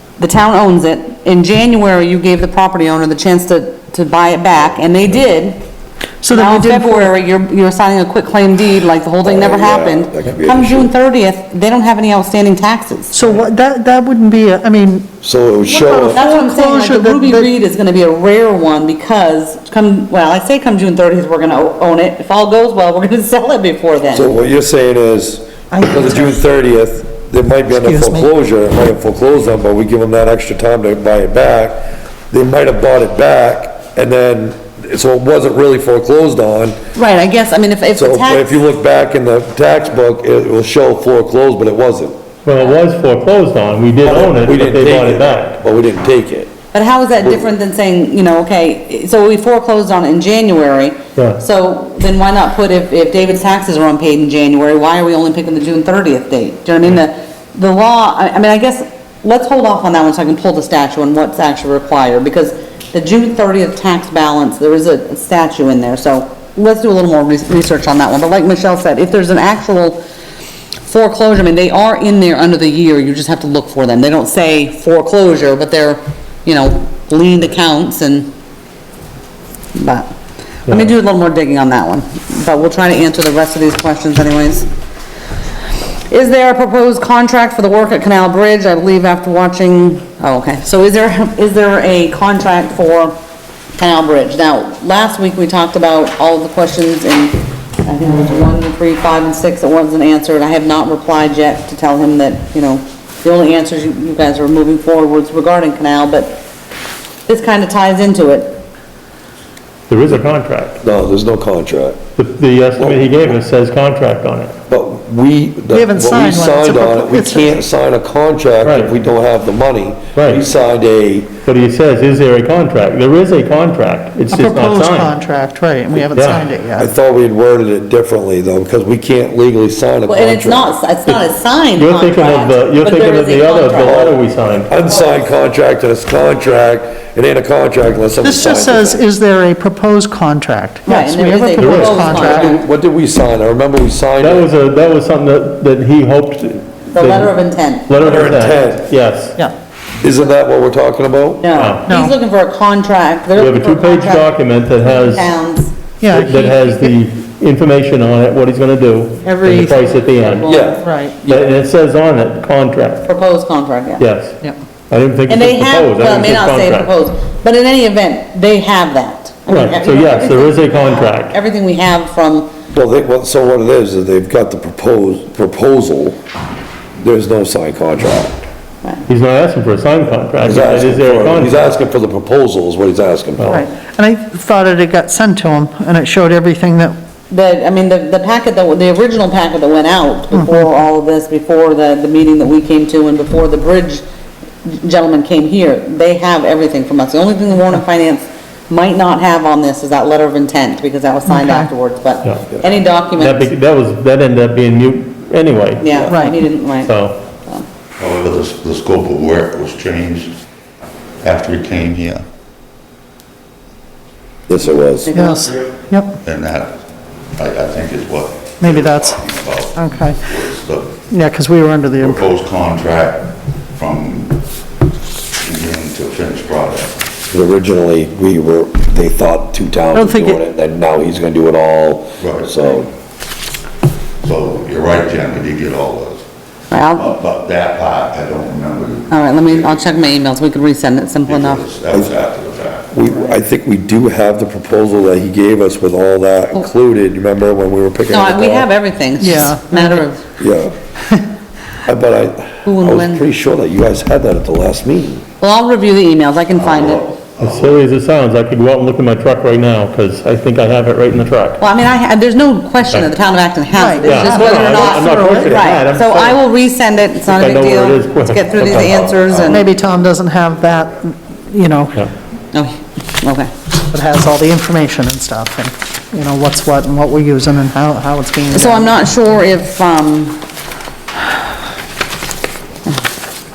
the town owns it, in January, you gave the property owner the chance to, to buy it back, and they did. So then Now we in did- February, you're, you're signing a quick claim deed, like the whole thing never Oh, yeah, happened. that could be an Come issue. June 30th, they don't have any outstanding taxes. So what, that, that wouldn't be, a- I mean, So it would show, about up- That's what I'm saying, like, Foreclosure, the that- Ruby that- Reed is gonna be a rare one because come, well, I say come June 30th, we're gonna o- own it. If all goes well, we're gonna sell it before so then. what you're saying is, I- because of June thirtieth, there might be under Excuse me. foreclosure, it might have foreclosed on, but we give them that extra time to buy it back. They might have bought it back, and then, so it wasn't really foreclosed on. Right, I guess, I mean, if, if So the but if tax, you look back in the tax book, it will show foreclosed, but it wasn't. Well, it was foreclosed on, we did own it, We but didn't they take bought it back. But we didn't take it. but how is that different than saying, you know, okay, so we foreclosed on it in January. Yeah. So then why not put, if, if David's taxes are unpaid in January, why are we only picking the June 30th date? Do you know what I mean? The, the law, I, I mean, I guess, let's hold off on that one so I can pull the statute and what's actually required because the June 30th tax balance, there is a statute in there, so let's do a little more res- research on that one. But like Michelle said, if there's an actual foreclosure, I mean, they are in there under the year, you just have to look for them. They don't say foreclosure, but they're, you know, leaned accounts and, but, let me do a little more digging on that one. But we'll try to answer the rest of these questions anyways. Is there a proposed contract for the work at Canal Bridge? I believe after watching, oh, okay. So is there, is there a contract for Canal Bridge? Now, last week we talked about all of the questions and I think it was one, three, five, and six that wasn't answered. I have not replied yet to tell him that, you know, the only answers you you guys are moving forward was regarding Canal, but this kind of ties into it. There is a contract. No, there's no contract. The, the estimate he gave us says contract on it. But we, We the- what we haven't signed one. It's a signed on, it, we propo- it's a- can't sign a contract if Right. we don't have the money. Right. We signed a, But he says, is there a contract? There is a contract, it's a just not proposed signed. contract, right, and we haven't Yeah. signed it I yet. thought we had worded it differently though, because we can't legally sign a Well, And it's contract. not, it's not a signed You're contract. thinking of the, you're but there thinking is of a the other, the contract. letter we signed. Unsigned contract and it's contract, it ain't a contract unless someone This signs just says, it. is there a proposed contract? Right, Yes, and we there have is a a proposed proposed contract. contract. What did we sign? I remember we signed That was it. a, that was something that, that he hoped. The letter of intent. Letter Letter of of intent. intent, yes. Yeah, Isn't that what we're talking about? No, No. he's looking for a contract. We have a two-page document that has. Towns. yeah. that he- has the information on it, what he's gonna do, and Every- the price at the end. Yeah. Right, Yeah, And it says on it, contract, Proposed contract, yeah. yes. yeah. I didn't think it And they was have, proposed, well, I it may didn't not say think contract. proposed, but in any event, they have that. I mean, Right, so you know, yes, there is a contract. Everything we have from, Well, they, well, so what it is, is they've got the proposed, proposal, there's no signed contract. He's not asking for a signed contract, He's he said, asking is there a for, he's contract? asking for the proposal is what he's asking for. Right, and I thought it had got sent to him, and it showed everything that, the, I mean, the, the packet that, the original packet that went out before all of this, before the, the meeting that we came to and before the bridge gentleman came here, they have everything from us. The only thing the Warren Finance might not have on this is that letter of intent, because that was signed Okay. afterwards, but Yeah. any That, document, be- that was, that ended up being mute anyway. yeah, Right. he didn't, right. So, However, the, the scope of work was changed after he came here, Yes, it was. yes, yep, and that, I, I think is what. Maybe that's- About okay. was the Yeah, because we were under the, imp- proposed contract from beginning to finished product. Originally, we were, they thought two towns don't were think doing it- it, and now he's gonna do it all, Right. so. So you're right, Jen, we did get all those, Right, I'll- but, but that part, I don't remember. All right, let me, I'll check my emails, we could resend it, simple enough. Because That was after the fact. We, I think we do have the proposal that he gave us with all that included, remember when we were picking up Oh. No, the we call? have everything, it's just a Yeah. matter of, Yeah. I- But I, I Who and was when? pretty sure that you guys had that at the last meeting. well, I'll review the emails, I can find it. as silly as it sounds, I could go out and look in my truck right now, because I think I have it right in the truck. Well, I mean, I, ha- there's no question that the town of Acton has it, Right, it's yeah. just No, no, whether or I'm not. not- I'm not questioning that, Right, I'm so I saying- will resend it, it's not a I big know where deal, it is, let's get through these somehow. answers and, maybe Tom doesn't have that, you know, Yeah. oh, okay. that has all the information and stuff, and, you know, what's what and what we're using and how, how it's being done. So I'm not sure if, um,